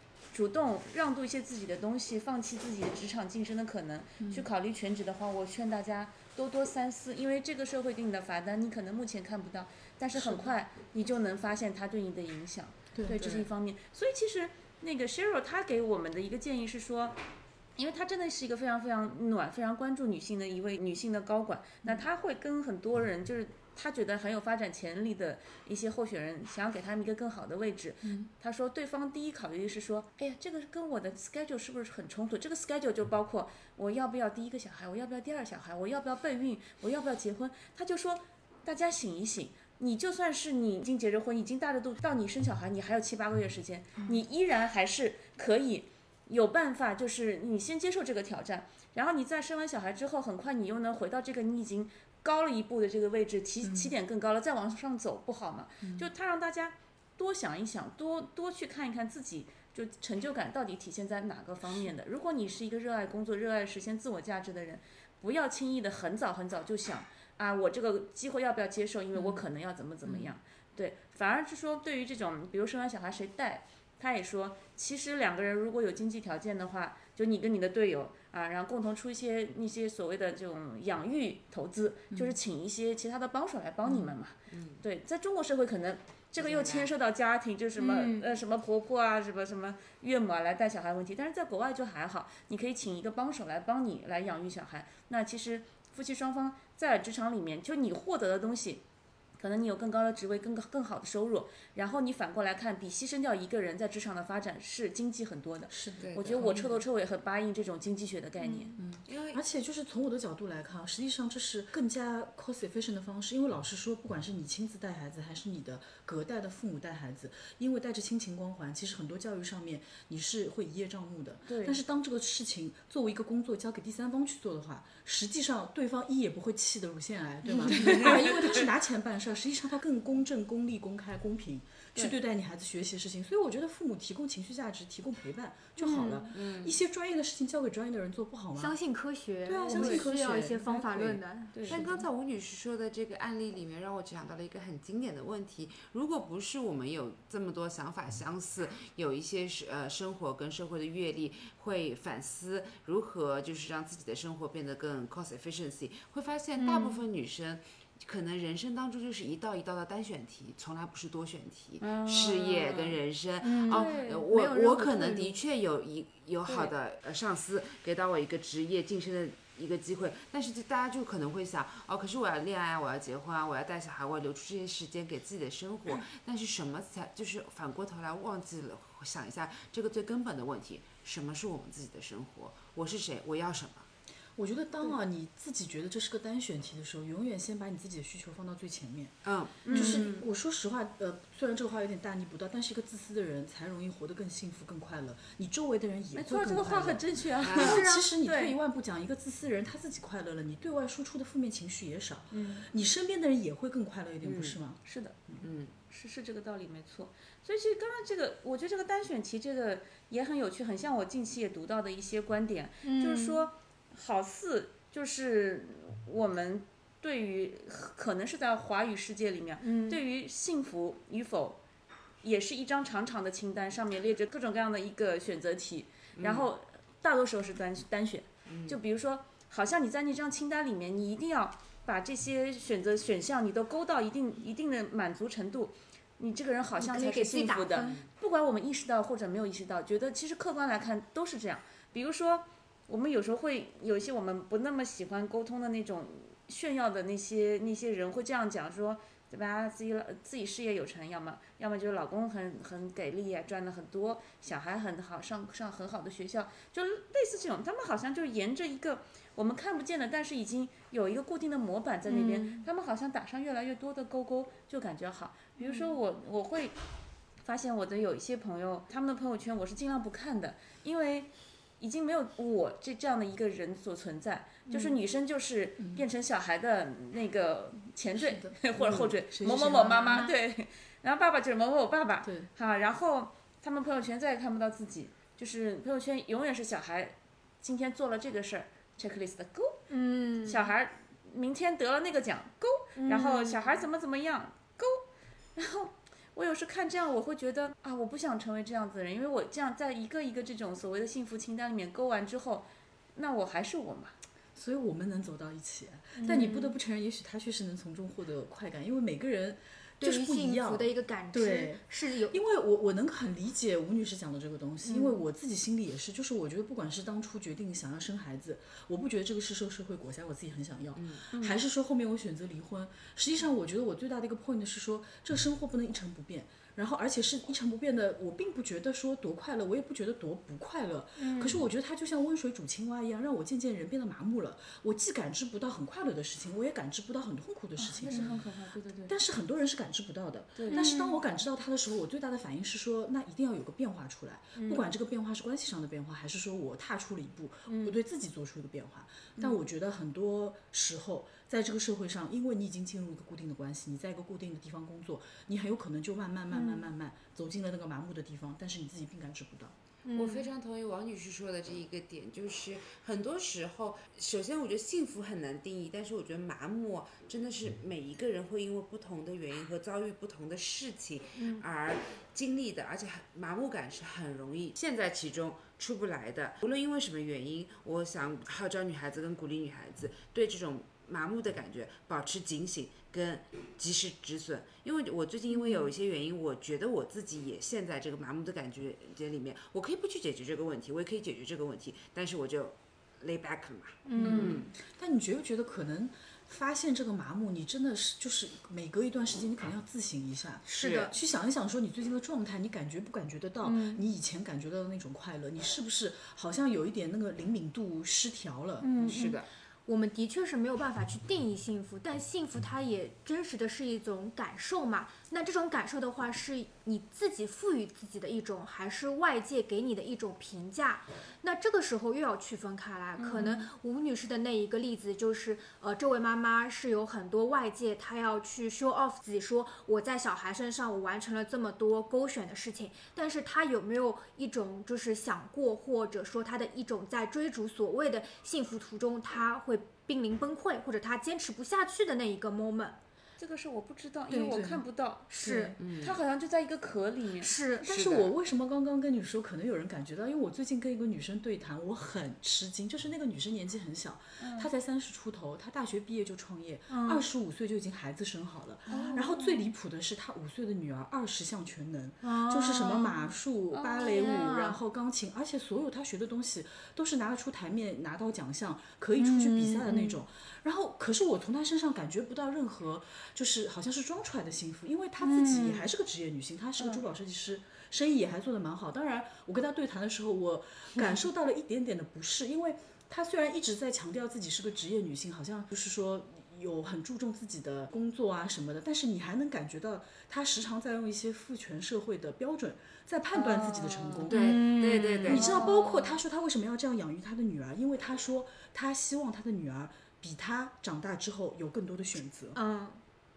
主动让渡一些自己的东西，放弃自己的职场晋升的可能，去考虑全职的话，我劝大家多多三思，因为这个社会给你的罚单，你可能目前看不到，但是很快你就能发现它对你的影响。对，这是一方面。所以其实那个 Sheryl 她给我们的一个建议是说，因为她真的是一个非常非常暖、非常关注女性的一位女性的高管，那她会跟很多人就是。她觉得很有发展潜力的一些候选人，想要给他们一个更好的位置。她说，对方第一考虑是说，哎呀，这个跟我的 schedule 是不是很冲突？这个 schedule 就包括我要不要第一个小孩，我要不要第二小孩，我要不要备孕，我要不要结婚？她就说，大家醒一醒。你就算是你已经结着婚，已经大着肚子，到你生小孩，你还有七八个月时间，你依然还是可以有办法，就是你先接受这个挑战，然后你在生完小孩之后，很快你又能回到这个你已经高了一步的这个位置，起起点更高了，再往上走，不好吗？就他让大家多想一想，多多去看一看自己。就成就感到底体现在哪个方面的？如果你是一个热爱工作、热爱实现自我价值的人，不要轻易的很早很早就想啊，我这个机会要不要接受？因为我可能要怎么怎么样。对，反而是说对于这种，比如生完小孩谁带，他也说，其实两个人如果有经济条件的话，就你跟你的队友啊，然后共同出一些那些所谓的这种养育投资，就是请一些其他的帮手来帮你们嘛。嗯，对，在中国社会可能。这个又牵涉到家庭，就什么、呃什么婆婆啊，什么什么岳母啊来带小孩问题，但是在国外就还好，你可以请一个帮手来帮你来养育小孩。那其实夫妻双方在职场里面，就你获得的东西，可能你有更高的职位、更更好的收入，然后你反过来看，比牺牲掉一个人在职场的发展是经济很多的。是的，我觉得我彻头彻尾很答应这种经济学的概念。嗯，因为而且就是从我的角度来看，实际上这是更加 cost efficient 的方式。因为老实说，不管是你亲自带孩子，还是你的隔代的父母带孩子，因为带着亲情光环，其实很多教育上面你是会一叶障目的。对但是当这个事情作为一个工作交给第三方去做的话，实际上对方一也不会气得乳腺癌，对吗？对，因为他是拿钱办事儿，实际上他更公正、公利、公开、公平去对待你孩子学习的事情。所以我觉得父母提供情绪价值、提供陪伴就好了。嗯，一些专业的事情交给专业的人做不好吗？相信科学，对啊相信科需要学一些方法论的。对但刚才吴女士说的这个案例里面，让我想到了一个很经典的问题：如果不是我们有这么多想法相似，有一些是呃生活跟社会的阅历，会反思如何就是让自己的生活变得更 cost efficiency，会发现大部分女生。可能人生当中就是一道一道的单选题，从来不是多选题。事业跟人生，哦，我我可能的确有一有好的呃上司给到我一个职业晋升的一个机会，但是就大家就可能会想，哦，可是我要恋爱，我要结婚啊，我要带小孩，我要留出这些时间给自己的生活，但是什么才就是反过头来忘记了想一下这个最根本的问题，什么是我们自己的生活？我是谁？我要什么？我觉得当啊你自己觉得这是个单选题的时候，永远先把你自己的需求放到最前面。嗯，就是我说实话，呃，虽然这个话有点大逆不道，但是一个自私的人才容易活得更幸福、更快乐。你周围的人也会没错，更快乐这个话很。正确啊。是啊其实你退一万步讲，一个自私的人他自己快乐了，你对外输出的负面情绪也少，嗯，你身边的人也会更快乐一点，不是吗？是的，嗯，是是这个道理，没错。所以其实刚刚这个，我觉得这个单选题这个也很有趣，很像我近期也读到的一些观点，就是说，好似就是我们对于可能是在华语世界里面，对于幸福与否，也是一张长长的清单，上面列着各种各样的一个选择题，然后大多时候是单单选，就比如说，好像你在那张清单里面，你一定要把这些选择选项你都勾到一定一定的满足程度，你这个人好像才是幸福的。不管我们意识到或者没有意识到，觉得其实客观来看都是这样。比如说，我们有时候会有一些我们不那么喜欢沟通的那种炫耀的那些那些人会这样讲说，对吧？自己老自己事业有成，要么要么就是老公很很给力啊，赚了很多，小孩很好，上上很好的学校，就类似这种，他们好像就沿着一个我们看不见的，但是已经有一个固定的模板在那边，他们好像打上越来越多的勾勾，就感觉好。比如说我我会发现我的有一些朋友，他们的朋友圈我是尽量不看的，因为。已经没有我这这样的一个人所存在，就是女生就是变成小孩的那个前缀 或者后缀，某某某妈妈对，然后爸爸就是某某某爸爸，对，好，然后他们朋友圈再也看不到自己，就是朋友圈永远是小孩今天做了这个事儿，checklist 勾，嗯，小孩明天得了那个奖勾，然后小孩怎么怎么样勾，然后。我有时看这样，我会觉得啊，我不想成为这样子的人，因为我这样在一个一个这种所谓的幸福清单里面勾完之后，那我还是我嘛。所以我们能走到一起，但你不得不承认，也许他确实能从中获得快感，因为每个人就是不一样幸福的一个感知对。是有，因为我我能很理解吴女士讲的这个东西，因为我自己心里也是，就是我觉得不管是当初决定想要生孩子，我不觉得这个是受社会裹挟，我自己很想要，还是说后面我选择离婚，实际上我觉得我最大的一个 point 是说，这个生活不能一成不变。然后，而且是一成不变的，我并不觉得说多快乐，我也不觉得多不快乐。可是我觉得它就像温水煮青蛙一样，让我渐渐人变得麻木了。我既感知不到很快乐的事情，我也感知不到很痛苦的事情。那是很可怕，对对对。但是很多人是感知不到的。但是当我感知到它的时候，我最大的反应是说，那一定要有个变化出来。不管这个变化是关系上的变化，还是说我踏出了一步，我对自己做出一个变化。但我觉得很多时候，在这个社会上，因为你已经进入一个固定的关系，你在一个固定的地方工作，你很有可能就慢慢慢慢慢慢走进了那个麻木的地方，但是你自己并感知不到。我非常同意王女士说的这一个点，就是很多时候，首先我觉得幸福很难定义，但是我觉得麻木真的是每一个人会因为不同的原因和遭遇不同的事情而经历的，而且很麻木感是很容易陷在其中出不来的。无论因为什么原因，我想号召女孩子跟鼓励女孩子对这种麻木的感觉保持警醒跟及时止损。因为我最近因为有一些原因，我觉得我自己也陷在这个麻木的感觉这里面。我可以不去解决这个问题，我也可以解决这个问题，但是我就 lay back 了嘛。嗯，但你觉不觉得可能发现这个麻木，你真的是就是每隔一段时间，你可能要自省一下，是的去想一想，说你最近的状态，你感觉不感觉得到？你以前感觉到的那种快乐，你是不是好像有一点那个灵敏度失调了？嗯，是的。我们的确是没有办法去定义幸福，但幸福它也真实的是一种感受嘛。那这种感受的话，是你自己赋予自己的一种，还是外界给你的一种评价？那这个时候又要区分开来。可能吴女士的那一个例子就是，呃，这位妈妈是有很多外界她要去 show off 自己，说我在小孩身上我完成了这么多勾选的事情，但是她有没有一种就是想过，或者说她的一种在追逐所谓的幸福途中，她会濒临崩溃，或者她坚持不下去的那一个 moment？这个是我不知道，因为我看不到。是，它好像就在一个壳里面。是，但是我为什么刚刚跟你说，可能有人感觉到，因为我最近跟一个女生对谈，我很吃惊，就是那个女生年纪很小，她才三十出头，她大学毕业就创业，二十五岁就已经孩子生好了，然后最离谱的是，她五岁的女儿二十项全能，就是什么马术、芭蕾舞，然后钢琴，而且所有她学的东西都是拿得出台面、拿到奖项、可以出去比赛的那种。然后，可是我从她身上感觉不到任何。就是好像是装出来的幸福，因为她自己也还是个职业女性，她是个珠宝设计师，生意也还做得蛮好。当然，我跟她对谈的时候，我感受到了一点点的不适，因为她虽然一直在强调自己是个职业女性，好像就是说有很注重自己的工作啊什么的，但是你还能感觉到她时常在用一些父权社会的标准在判断自己的成功。对对对对，你知道，包括她说她为什么要这样养育她的女儿，因为她说她希望她的女儿比她长大之后有更多的选择。嗯。